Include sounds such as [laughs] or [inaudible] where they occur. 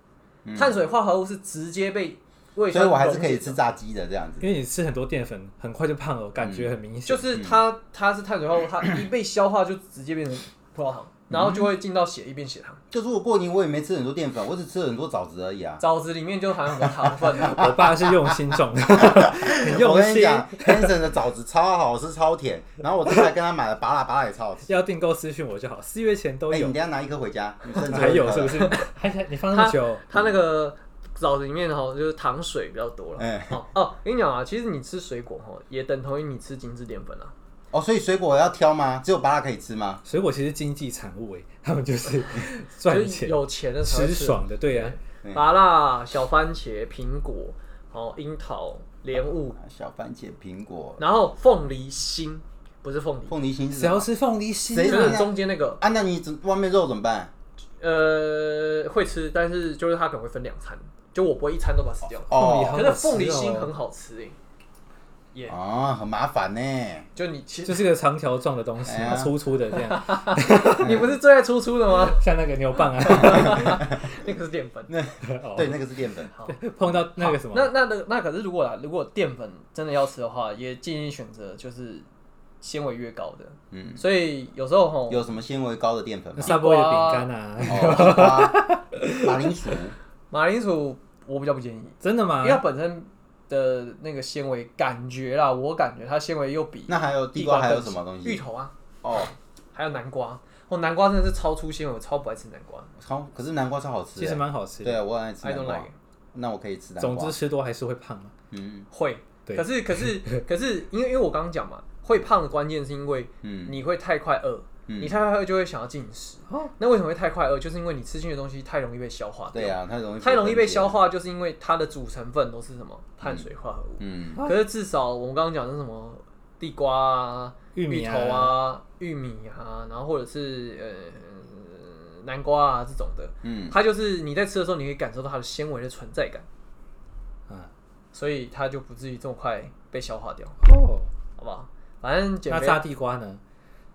碳水化合物是直接被胃所以酸我还溶是可以解吃炸鸡的这样子。因为你吃很多淀粉，很快就胖了，感觉很明显。。就是它它是碳水化合物，它一被消化就直接变成葡萄糖，然后就会进到血液变血糖。就是我过年我也没吃很多淀粉，我只吃了很多枣子而已啊。枣子里面就含很多糖分啊 [laughs] [laughs] 我爸是用心种的， [laughs] 很我用跟你心。讲，Hanson 的枣子超好吃，超 [laughs] 甜。然后我这次还跟他买了拔拉拔拉也超好吃。要订购私讯我就好，四月前都哎，你有等一，下拿一颗回家，你甚至还有是不是？是？还还你放那么久，它那个枣子里面哈，就是糖水比较多了。哎哦哦，跟你讲啊，其实你吃水果哈，也等同于你吃精致淀粉啊。哦，所以水果要挑吗？只有芭拉可以吃吗？水果其实经济产物哎， [laughs] 他们就是就赚是钱有钱的才会吃吃。爽的，嗯对啊呀、对芭辣、小番茄、苹果、哦樱桃、莲雾，小番茄、苹果、然后凤梨心，不是凤梨，凤梨心是谁什要么吃凤梨心谁就说是的啊？中间那个啊，那你怎外面肉怎么办？呃，会吃，但是就是它可能会分两餐，就我不会一餐都把它吃掉。凤梨哦好可是凤梨好吃心哦很好吃诶、耶、哦，很麻烦呢。就你其就实是个长条状的东西，哎呀它粗粗的这样， [laughs] 你不是最爱出出的吗？像那个牛蒡啊， [laughs] 那个是淀粉。哦对，嗯那个是淀粉。好，碰到那个什么那那那那可是如果啦，如果淀粉真的要吃的话，也建议选择就是纤维越高的。嗯，所以有时候吼，有什么纤维高的淀粉吗？沙波的饼干啊， [laughs] 哦，西瓜马铃薯。马铃薯我比较不建议，真的因啊吗为？它本身的那个纤维感觉啦，我感觉它纤维又比那还有地瓜，还有更什么东芋西？头啊，哦，还有南瓜。哦，南瓜真的是超出纤维，我超不爱吃南瓜。超可是南瓜超好吃其实欸。蛮好吃对的，啊，我很爱吃 I don't 南瓜 like。it. 那我可以吃蛋总花之，吃多还是会胖嘛。嗯会，对可是可是可是，因为因为我刚刚讲嘛，会胖的关键是因为嗯你会太快饿，嗯你太快饿就会想要进食。哦那为什么会太快饿？就是因为你吃进去的东西太容易被消化掉，对啊，太容易太容易被消化，化，就是因为它的主成分都是什么碳水化合物。嗯嗯可是至少我们刚刚讲的是什么地瓜啊、玉米啊头啊、玉米啊，然后或者是呃南瓜啊这种的， [laughs] 嗯它就是你在吃的时候，你可以感受到它的纤维的存在感，啊所以它就不至于这么快被消化掉，哦，好不好？反正减那肥啊炸地瓜呢？